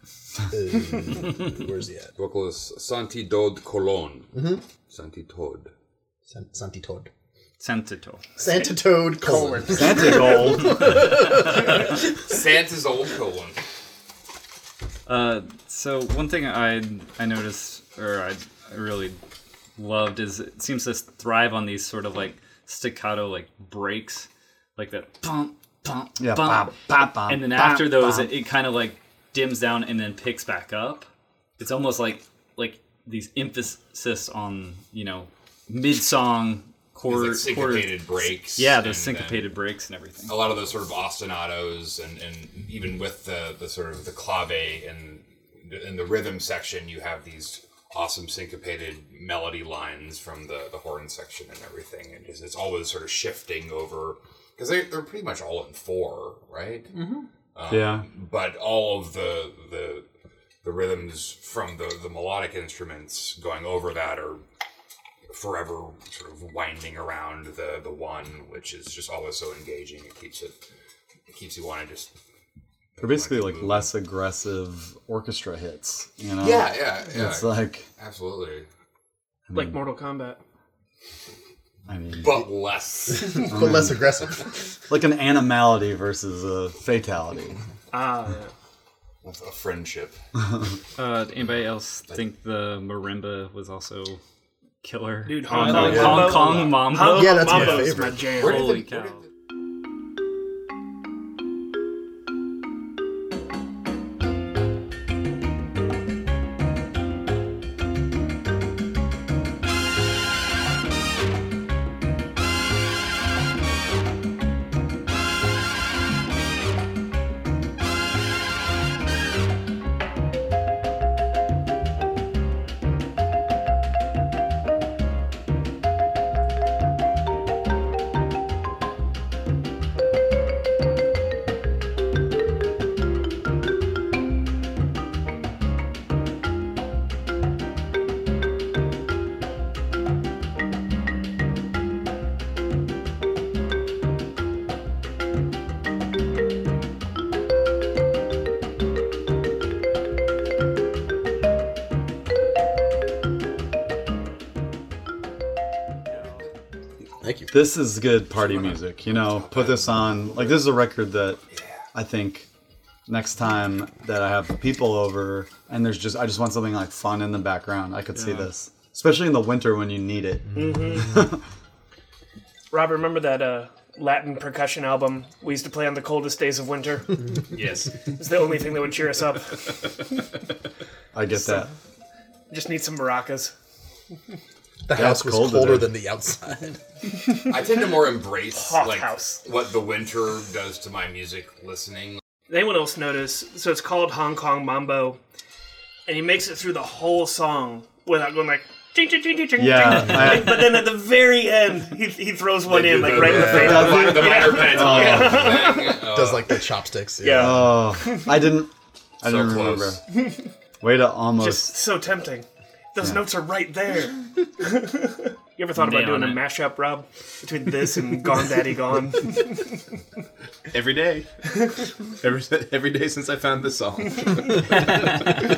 Uh, where's he at? Vocalist Santi Dod Colon. Mm-hmm. Santi Todd. San- Santi Toad. Sentito. Santa Toad colon. Santa Gold. Santa's old colon. Uh, so one thing I I noticed, or I, I really loved, is it seems to thrive on these sort of like staccato like breaks, like that bump bump Yeah, bump, bop, bop, bop, and then bop, after those, bop. it, it kind of like dims down and then picks back up. It's almost like like these emphasis on you know mid song quarter Like syncopated breaks. yeah, and those then- syncopated breaks and everything. a lot of those sort of ostinatos and, and even with the, the sort of the clave and in the rhythm section you have these awesome syncopated melody lines from the, the horn section and everything and just, it's always sort of shifting over because they, they're pretty much all in four right Um, yeah. but all of the the the rhythms from the, the melodic instruments going over that are forever sort of winding around the the one, which is just always so engaging. It keeps it, it keeps you want to just They're basically like less aggressive orchestra hits, you know? yeah yeah yeah It's like, absolutely, Like Mortal Kombat. I mean, but less. but less aggressive. like an animality versus a fatality. Ah, yeah. That's a friendship. Uh, did anybody else think the marimba was also killer? Dude, Hong Hong Kong, Kong Hong Mambo. Kong Mambo. Yeah, that's my Mambo's favorite. my jam. Where did Holy the- where did cow. the- Thank you. This is good party music, you know? Put this on. Like, this is a record that I think next time that I have people over and there's just, I just want something like fun in the background, I could see this. Especially in the winter when you need it. Mm-hmm. Rob, remember that uh, Latin percussion album we used to play on the coldest days of winter? Yes. It's the only thing that would cheer us up. I get that. Just need some maracas. The house it's was cold colder today. than the outside. I tend to more embrace Hot like house. what the winter does to my music listening. Did anyone else notice? So it's called Hong Kong Mambo, and he makes it through the whole song without going like. Ching, ching, ching, ching, ching, Yeah, ching. I- but then at the very end, he, he throws one in like right in the Yeah. face. Oh. The mi- the minor pentatonic thing. Uh, Does like the chopsticks. Yeah. Oh, I didn't, I So didn't remember. close. Way to almost. Just so tempting. Those notes are right there. you ever thought about Nailing doing a it. mashup, Rob, between this and Gone Daddy Gone? Every day. every, every day since I found this song.